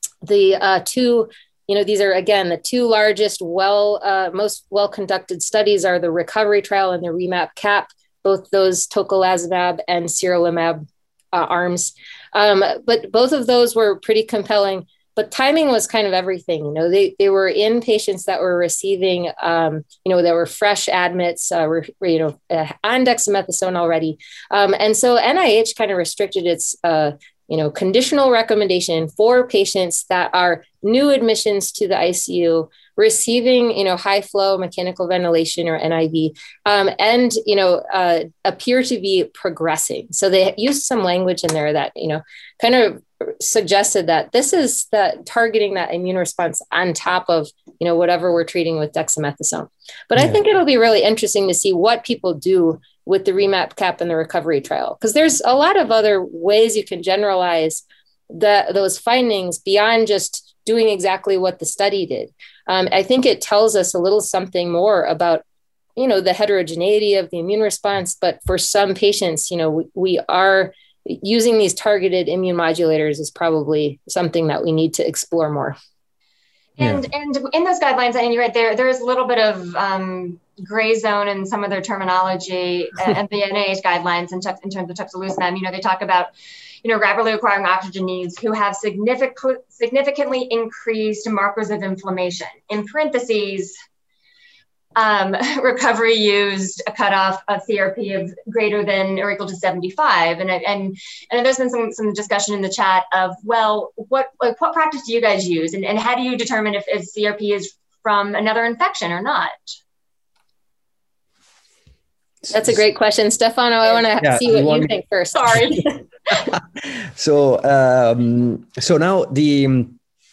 the uh, two you know, these are again the two largest, well, uh, most well conducted studies are the recovery trial and the remap cap, both those tocilizumab and sarilumab uh, arms. Um, but both of those were pretty compelling. But timing was kind of everything. You know, they, they were in patients that were receiving, um, you know, that were fresh admits, uh, were, you know, uh, on dexamethasone already. Um, and so NIH kind of restricted its uh, you know, conditional recommendation for patients that are new admissions to the ICU, receiving, you know, high flow mechanical ventilation or NIV, um, and, you know, uh, appear to be progressing. So they used some language in there that, you know, kind of suggested that this is that targeting that immune response on top of, you know, whatever we're treating with dexamethasone. But yeah. I think it'll be really interesting to see what people do with the remap cap and the recovery trial because there's a lot of other ways you can generalize the, those findings beyond just doing exactly what the study did um, i think it tells us a little something more about you know the heterogeneity of the immune response but for some patients you know we, we are using these targeted immune modulators is probably something that we need to explore more and yeah. and in those guidelines, and you're right there. There is a little bit of um, gray zone in some of their terminology and the NIH guidelines in, in terms of tocilizumab. You know, they talk about you know rapidly acquiring oxygen needs who have significant significantly increased markers of inflammation. In parentheses, um, recovery used a cutoff of CRP of greater than or equal to 75. And, and, and there's been some, some discussion in the chat of, well, what, like, what practice do you guys use? And, and how do you determine if, if CRP is from another infection or not? That's a great question, Stefano. I want to yeah, see what you, you think first. Sorry. so, um, so now the